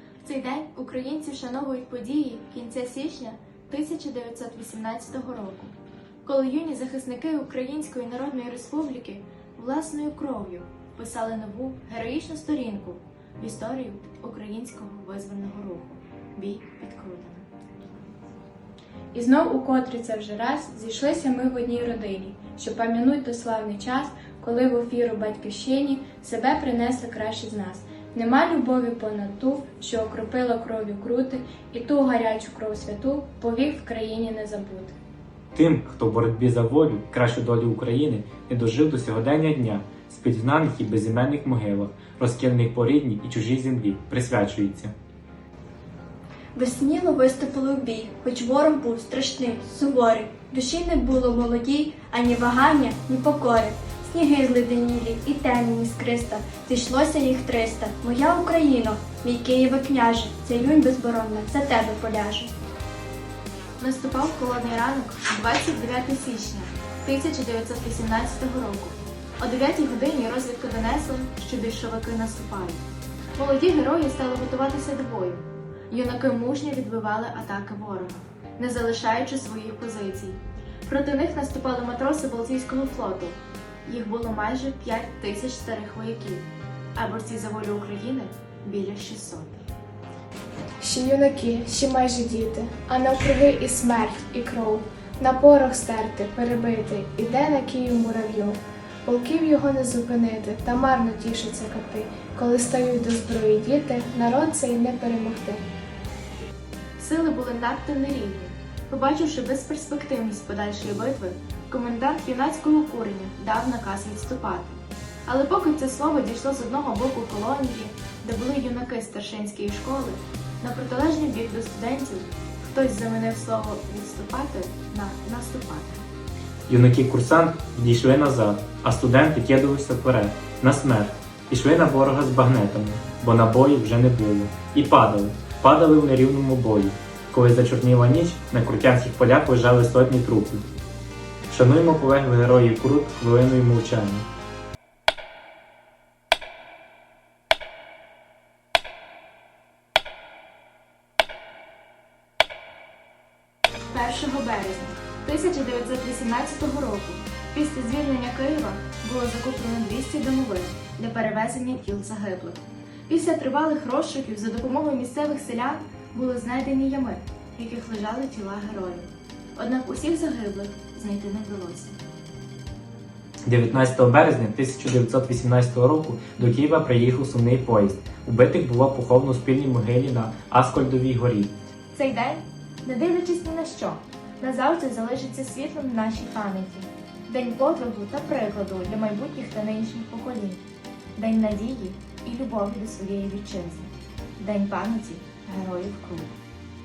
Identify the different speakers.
Speaker 1: В цей день українці вшановують події кінця січня 1918 року, коли юні захисники Української Народної Республіки власною кров'ю писали нову героїчну сторінку в історію українського визвольного руху. Бій під Крутами.
Speaker 2: І знов укотре це вже раз зійшлися ми в одній родині, що пам'януть той славний час, коли в офіру батьківщині себе принесли кращі з нас. Нема любові понад ту, що окропила кров'ю крути, і ту гарячу кров святу повік в країні не забути.
Speaker 3: Тим, хто в боротьбі за волю, кращу долю України, не дожив до сьогодення дня, спить в знаних і безіменних могилах, розкиданих по рідній і чужій землі, присвячується.
Speaker 4: Весніло виступили в бій, хоч ворог був страшний, суворий. Душі не було молодій, ані вагання, ні покори. Сніги зледенілі і темні іскриста, зійшлося їх триста. Моя Україно, мій Києве княже, ця юнь безборонна за тебе поляже.
Speaker 1: Наступав холодний ранок 29 січня 1918 року. О 9 годині розвідка донесла, що більшовики наступають. Молоді герої стали готуватися до бою. Юнаки мужньо відбивали атаки ворога, не залишаючи своїх позицій. Проти них наступали матроси Балтійського флоту. Їх було майже 5 тисяч старих вояків, а борці за волю України біля 600.
Speaker 5: Ще юнаки, ще майже діти, а навкруги і смерть, і кров, на порох стерти, перебити, іде на Київ муравйов. Полків його не зупинити, та марно тішаться кати, коли стають до зброї діти, народ цей не перемогти.
Speaker 1: Сили були надто нерівні. Побачивши безперспективність подальшої битви, комендант юнацького курення дав наказ відступати. Але поки це слово дійшло з одного боку колонії, де були юнаки старшинської школи, на протилежний бік до студентів хтось замінив слово відступати на наступати.
Speaker 3: Юнаки-курсант відійшли назад, а студенти кидалися вперед, на смерть, ішли на ворога з багнетами, бо набоїв вже не було, і падали, падали в нерівному бою. Коли зачорніла ніч, на крутянських полях лежали сотні трупів. Шануємо полеглих героїв Крут хвилиною мовчання.
Speaker 1: Березня 1918 року після звільнення Києва було закуплено 200 домовин для перевезення тіл загиблих. Після тривалих розшуків за допомогою місцевих селян були знайдені ями, в яких лежали тіла героїв. Однак усіх загиблих знайти не вдалося.
Speaker 3: 19 березня 1918 року до Києва приїхав сумний поїзд. Убитих було поховано у спільній могилі на Аскольдовій горі.
Speaker 1: Цей день, не дивлячись ні на що, назавжди залишиться світлом в нашій пам'яті. День подвигу та прикладу для майбутніх та нинішніх поколінь. День надії і любові до своєї вітчизни. День пам'яті героїв Крут.